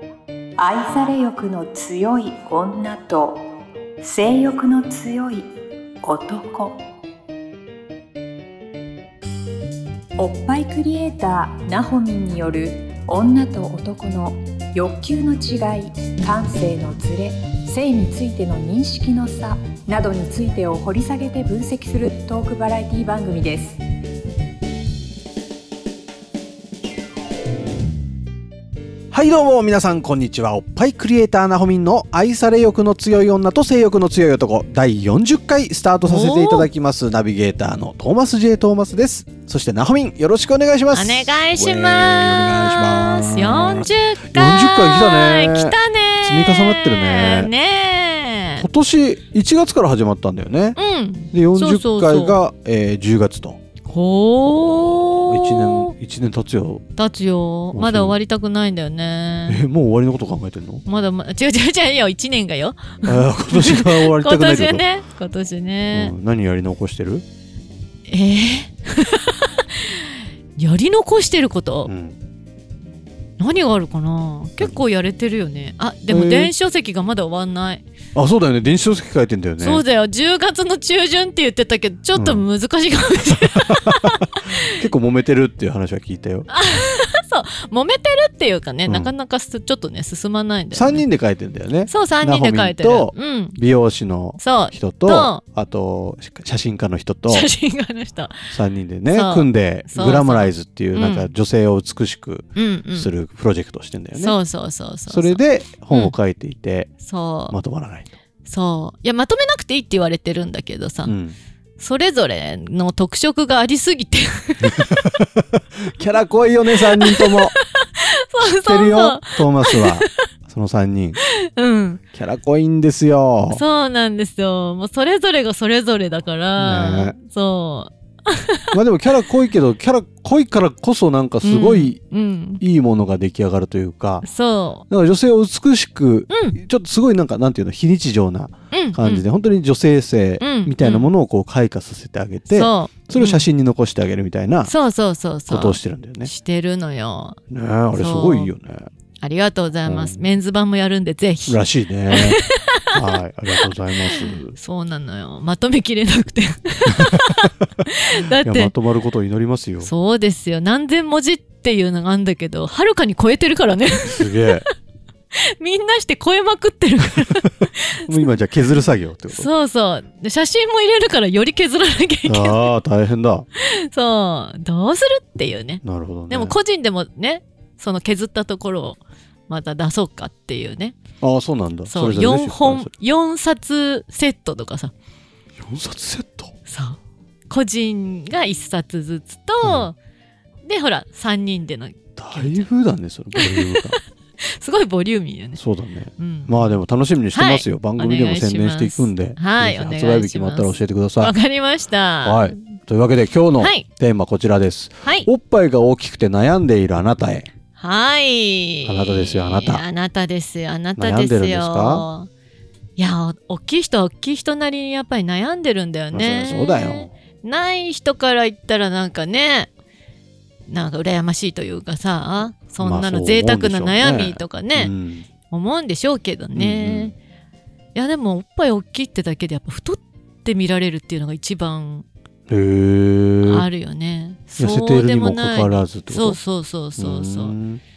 愛され欲の強い女と性欲の強い男おっぱいクリエイターなほみんによる女と男の欲求の違い感性のズレ性についての認識の差などについてを掘り下げて分析するトークバラエティ番組です。はいどうも皆さんこんにちはおっぱいクリエイターなほみんの愛され欲の強い女と性欲の強い男第40回スタートさせていただきますナビゲーターのトーマス J トーマスですそしてなほみんよろしくお願いしおます願いします。ウェーイお願い四し十回。 40回来たね来たね。積み重なってるねねえ今年1月から始まったんだよねうん。でそうそ40うそう回がえー10月とほ1ー。年一年経つよ年。経つよ。まだ終わりたくないんだよね。えもう終わりのこと考えてんのまだま違う違う違うよ。一年がよ。えー今年が終わりた今くないって年こと、ね。今年ねう。ん何やり残してる、え ーやり残してること、うん何があるかな結構やれてるよねあでもえー電子書籍がまだ終わんない、あそうだよね電子書籍書いてんだよねそうだよ10月の中旬って言ってたけどちょっと難しいかもしれない、 結構揉めてるっていう話は聞いたよ揉めてるっていうかね、うんなかなかすちょっとね進まないんだよ、 3ね、人で書いてんだよねそう3人で書いてるナホうん美容師のそう人ととあと写真家の人と写真家の人3人でねそう組んでそうそうグラマライズっていううんなんか女性を美しくうんうんするプロジェクトをしてんだよね、そうそうそうそうそれで本を書いていてそう、まとまらないと、そういやまとめなくていいって言われてるんだけどさ、うんそれぞれの特色がありす ぎてキャラ濃いよね3人とも そう知ってそるうよそうトーマスはその3人うんキャラ濃いんですよそうなんですよもうそれぞれがそれぞれだから、ねそまあでもキャラ濃いけどキャラ濃いからこそなんかうすごいうん、うんいいものが出来上がるというか、そなんか女性を美しくううんちょっとすごいなんかなんていうの非日常なうん感じで、本当に女性性うんみたいなものをこう開花させてあげて、そうそれを写真に残してあげるみたいなそうそうそうそうことをしてるんだよね。してるのよねえあれすごいよね。ありがとうございます、うんメンズ版もやるんでぜひらしいね。はい、ありがとうございます。そうなのよまとめきれな くてだっいやまてとまることを祈りますよ。そうですよ何千文字っていうのがあるんだけどはるかに超えてるからね すげえ。みんなして超えまくって るからもう今じゃあ削る作業ってこと。そうそうで写真も入れるからより削らなきゃいけないああ大変だ。そうどうするっていうねなるほどね。でも個人でもねその削ったところをまた出そうかっていうねああそうなんだ。そうれぞれね4本出4冊セットとかさ版する四冊セット。そう個人が1冊ずつと、でほら3人でのだいぶだねそれボリューム感。すごいボリューミーよね、そうだね。うん、まあでも楽しみにしてますよ。番組でも宣伝していくんで、はいぜひお願発売日いします決まったら教えてくださわい。かりましたはい。というわけで今日のはいテーマはこちらです。はいおっぱいが大きくて悩んでいるあなたへ。はいあなたですよあなたあなたですよあなたです悩よんでるんですかいやお大きい人は大きい人なりにやっぱり悩んでるんだよね、そうだよ。ない人から言ったらなんかねなんか羨ましいというかさそんなまあそう思うんでの贅しょうね沢な悩みとかね,、うん思うんでしょうけどね、いやでもおっぱい大きいってだけでやっぱ太って見られるっていうのが一番へえ。あるよね、痩せてそいうるでにももかなかわいらずってこそと。うそうそうそうそうーうん